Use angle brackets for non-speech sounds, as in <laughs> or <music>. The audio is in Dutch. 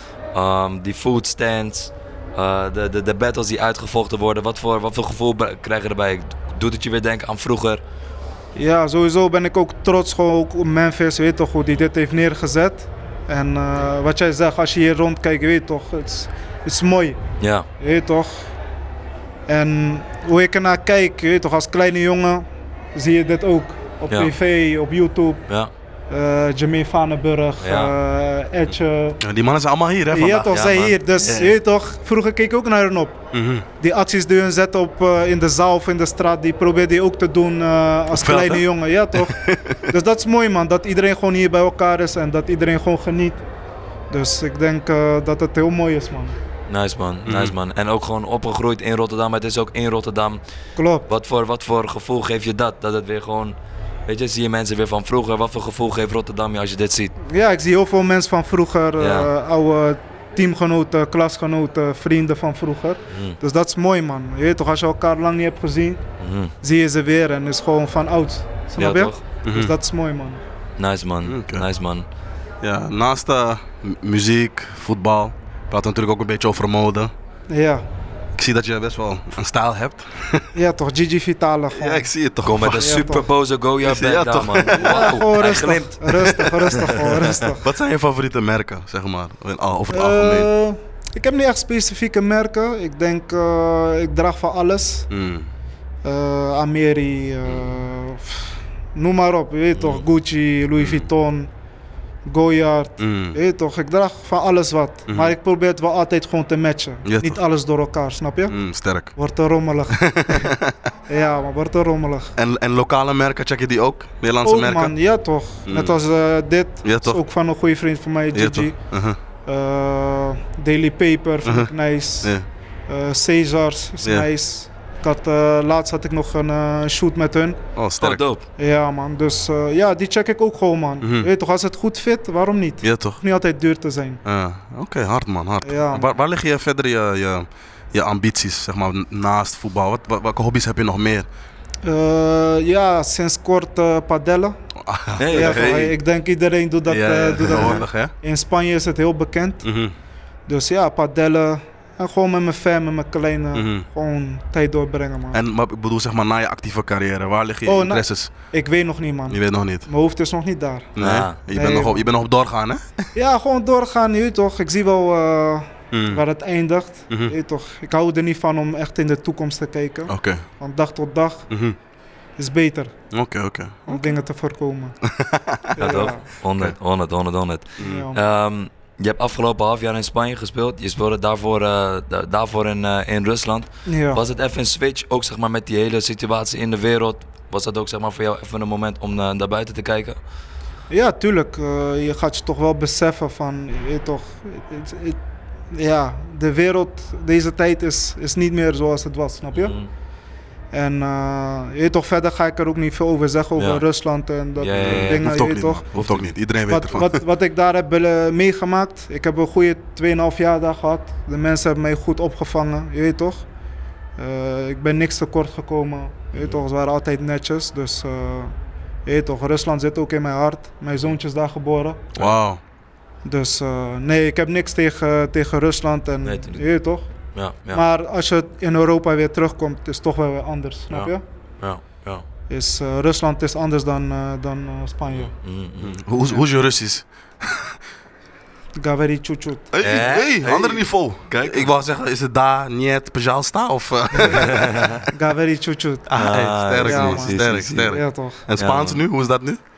ehm, die food stands, eh, de, de, de battles die uitgevochten worden, wat voor, wat voor gevoel be- krijg je erbij? Doet het je weer denken aan vroeger? Ja, sowieso ben ik ook trots gewoon ook op Memphis, weet toch, hoe die dit heeft neergezet. En eh, wat jij zegt, als je hier rondkijkt, weet toch, het is, het is mooi, Ja, weet toch. En hoe ik ernaar kijk, weet toch, als kleine jongen zie je dit ook. Op Ja. tv, op YouTube, ja. eh Jamie Vanenburg, eh Etje. Ja, Die mannen zijn allemaal hier, hè, Je vandaag. weet toch, ja, zij man. hier. Dus Ja. je weet toch, vroeger keek ik ook naar hen op. Mhm. Die acties die hun zetten op, eh, in de zaal of in de straat, die probeerde je ook te doen eh, als veld, kleine hè? jongen. Ja, <laughs> toch? dus dat is mooi, man. Dat iedereen gewoon hier bij elkaar is en dat iedereen gewoon geniet. Dus ik denk eh, dat het heel mooi is, man. Nice man, Mhm. nice man. En ook gewoon opgegroeid in Rotterdam. Het is ook in Rotterdam. Klopt. Wat voor, wat voor gevoel geeft je dat? Dat het weer gewoon. Weet je, zie je mensen weer van vroeger. Wat voor gevoel geeft Rotterdam je als je dit ziet? Ja, ik zie heel veel mensen van vroeger, eh, Ja. oude teamgenoten, klasgenoten, vrienden van vroeger. Mm. Dus dat is mooi, man. Je weet toch, als je elkaar lang niet hebt gezien, Mhm. zie je ze weer en is gewoon van oud. Snap je? Ja, toch? Mhm. Dus dat is mooi, man. Nice man, Oké. nice man. Ja, naast eh, m- muziek, voetbal, praten we natuurlijk ook een beetje over mode. Ja. Ik zie dat je best wel een stijl hebt. Ja toch, Gigi Vitale gewoon. Ja, ik zie het toch. Kom met een Wat- Ja, super toch. boze go-ja Ja, bed daar toch? <laughs> man. Ja, Wauw, gewoon hij Oh, rustig, glimt. rustig, rustig, <laughs> gewoon rustig. Wat zijn je favoriete merken, zeg maar, in- al- over het algemeen? Eh, ik heb niet echt specifieke merken. Ik denk, eh, ik draag van alles. Mm. Eh Ameri, eh, pff, noem maar op. Je weet toch, Gucci, Louis Vuitton, Goyard. Mm. Je weet toch, ik draag van alles wat. Mhm. Maar ik probeer het wel altijd gewoon te matchen. Ja, niet toch. alles door elkaar, snap je? Mm, sterk. Wordt <laughs> te rommelig. ja, maar wordt te rommelig. En, en lokale merken, check je die ook? Nederlandse Ook, merken? man, ja toch. Mm. Net als eh, dit. Ja, Dat is toch. ook van een goede vriend van mij, Ja, Gigi. toch? Mhm. Eh, Daily Paper vind ik nice. Ja. Eh, Caesars is Ja. nice. Ik had, eh, laatst had ik nog een eh, shoot met hun. Oh, Oh, sterk. dope. Ja man, dus eh, ja, die check ik ook gewoon man. Mhm. Weet toch, als het goed fit, waarom niet? Het Ja, toch? hoeft niet altijd duur te zijn. Ja, Oké, hard man, hard. Ja, man. Waar, waar liggen je verder je, je, je ambities, zeg maar, naast voetbal? Wat, wat- welke hobby's heb je nog <laughs> meer? Eh, ja, sinds kort eh, padellen. Nee, Ja, ja, hey. eh, Ik denk iedereen doet dat. eh, doet dat. tegenwoordig, hè? In Spanje is het heel bekend. Mhm. Dus ja, padellen. En gewoon met mijn fam, met mijn kleine, Mhm. gewoon tijd doorbrengen, man. En maar, ik bedoel, zeg maar, na je actieve carrière, waar liggen je Oh, na- interesses? Ik weet nog niet, man. Je weet nog niet. Mijn hoofd is nog niet daar. <laughs> Nee? Ah. Je, Nee, bent nog op, je bent nog op doorgaan, hè? Ja, gewoon doorgaan, nu toch. Ik zie wel eh, Mm. waar het eindigt. Mhm. Je weet toch. Ik hou er niet van om echt in de toekomst te kijken. Oké. Want dag tot dag Mhm. is beter Oké, oké. om dingen te voorkomen. eh, Ja, toch? 100, 100, 100, 100. Mm. Ja. Ehm, je hebt afgelopen half jaar in Spanje gespeeld. Je speelde daarvoor, eh, da- daarvoor in, eh, in Rusland. Ja. Was het even een switch, ook zeg maar, met die hele situatie in de wereld? Was dat ook zeg maar, voor jou even een moment om eh, naar buiten te kijken? Ja, tuurlijk. Eh, je gaat je toch wel beseffen van, je weet toch, het- het- ja, de wereld deze tijd is, is niet meer zoals het was, snap je? Mhm. En eh, je weet toch, verder ga ik er ook niet veel over zeggen, over Ja. Rusland en dat Ja, ja, ja. soort dingen, Hoeft je ook weet niet, toch. man. Hoeft ook niet. Iedereen weet Wat, ervan. wat, wat ik daar heb willen- meegemaakt, ik heb een goede 2,5 jaar daar gehad. De mensen hebben mij goed opgevangen, je weet toch. Eh, ik ben niks tekort gekomen, je weet toch, ze waren altijd netjes. Dus eh, je weet toch, Rusland zit ook in mijn hart. Mijn zoontje is daar geboren. <laughs> Wauw. Dus eh, nee, ik heb niks tegen, tegen Rusland en Nee, je tuurlijk. weet toch. Ja, ja, Maar als je in Europa weer terugkomt, is het toch wel weer anders, snap Ja. je? ja, ja. Is, eh, Rusland is anders dan, eh, dan eh, Spanje. Mhm, mhm. Hoe, is- hoe is je Russisch? Gaveri chuchut. Hey, Eh? hey, Hey. ander niveau. Kijk. Ik wou zeggen, is het daar, niet, Pajalsta of... eh, Gaveri chuchut. Ah, <laughs> hey, Ah, sterk, ja, man. man. Sterk, Zie, sterk. Ja toch. En Spaans Ja, nu? Hoe is dat nu?